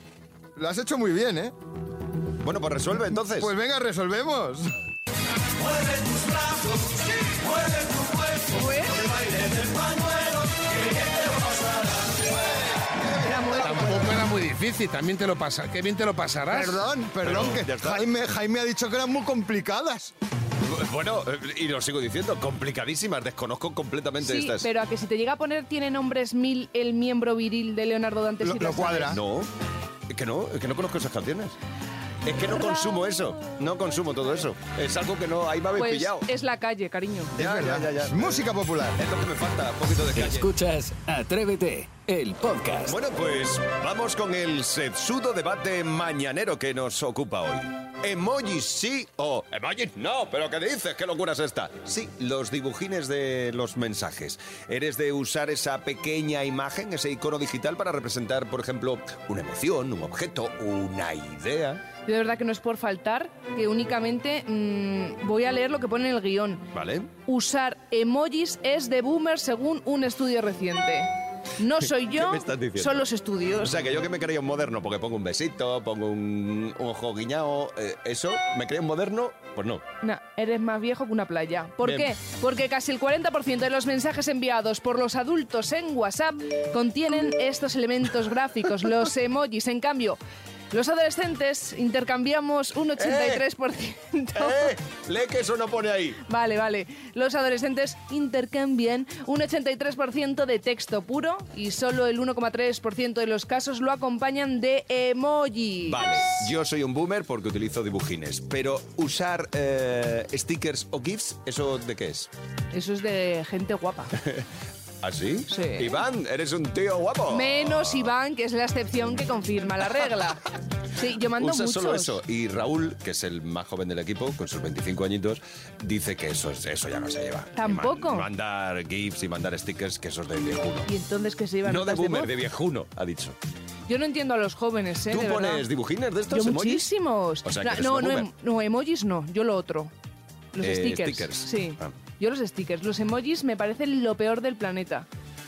lo has hecho muy bien, ¿eh? Bueno, pues resuelve entonces. Pues venga, resolvemos. Tampoco era muy difícil. También te lo pasa. Qué bien te lo pasarás. Perdón, perdón, ya que está. Jaime, Jaime ha dicho que eran muy complicadas. Bueno, eh, y lo sigo diciendo, complicadísimas. Desconozco completamente Sí, estas. pero a que si te llega a poner tiene nombres mil el miembro viril de Leonardo Dantes Lo- y lo Rosa. cuadra. No, es que no, es que no conozco esas canciones. Es que no consumo eso, no consumo todo eso. Es algo que no, ahí me habéis Pues pillado. es la calle, cariño. Ya, Es ya, verdad. ya, ya. Es Música popular. Es lo que me falta, un poquito de calle. Escuchas Atrévete, el podcast. Bueno, pues vamos con el sexudo debate mañanero que nos ocupa hoy. Emojis sí o emojis no, pero ¿qué dices? ¿Qué locura es esta? Sí, los dibujines de los mensajes. ¿Eres de usar esa pequeña imagen, ese icono digital para representar, por ejemplo, una emoción, un objeto, una idea? Yo de verdad que no es por faltar, que únicamente mm, voy a leer lo que pone en el guión. ¿Vale? Usar emojis es de boomer según un estudio reciente. No soy ¿Qué yo, me estás diciendo? son los estudios. O sea, que yo que me creía un moderno porque pongo un besito, pongo un, un ojo guiñado, eh, ¿eso? ¿Me creía un moderno? Pues no. No, eres más viejo que una playa. ¿Por Bien. qué? Porque casi el 40% de los mensajes enviados por los adultos en WhatsApp contienen estos elementos gráficos, los emojis. En cambio, los adolescentes intercambiamos un 83%. ¡Eh! Lee que eso no pone ahí. Vale, vale. Los adolescentes intercambian un 83% de texto puro y solo el 1,3% de los casos lo acompañan de emojis. Vale, yo soy un boomer porque utilizo dibujines, pero usar eh, stickers o GIFs, ¿eso de qué es? Eso es de gente guapa. ¿Así? Sí. Iván, eres un tío guapo. Menos Iván, que es la excepción que confirma la regla. Sí, yo mando Usa muchos. solo eso. Y Raúl, que es el más joven del equipo, con sus 25 añitos, dice que eso, es- eso ya no se lleva. Tampoco. Y man- mandar GIFs y mandar stickers, que eso es de viejuno. Y entonces que se iban No de notas boomer, voz. de viejuno, ha dicho. Yo no entiendo a los jóvenes, ¿eh? ¿Tú de pones verdad. dibujines de estos Yo emojis? muchísimos. O sea, que eres no, una no, boomer. em- no, emojis no, yo lo otro. Los Eh, stickers. stickers. Sí. Ah. Yo los stickers. Los emojis me parecen lo peor del planeta.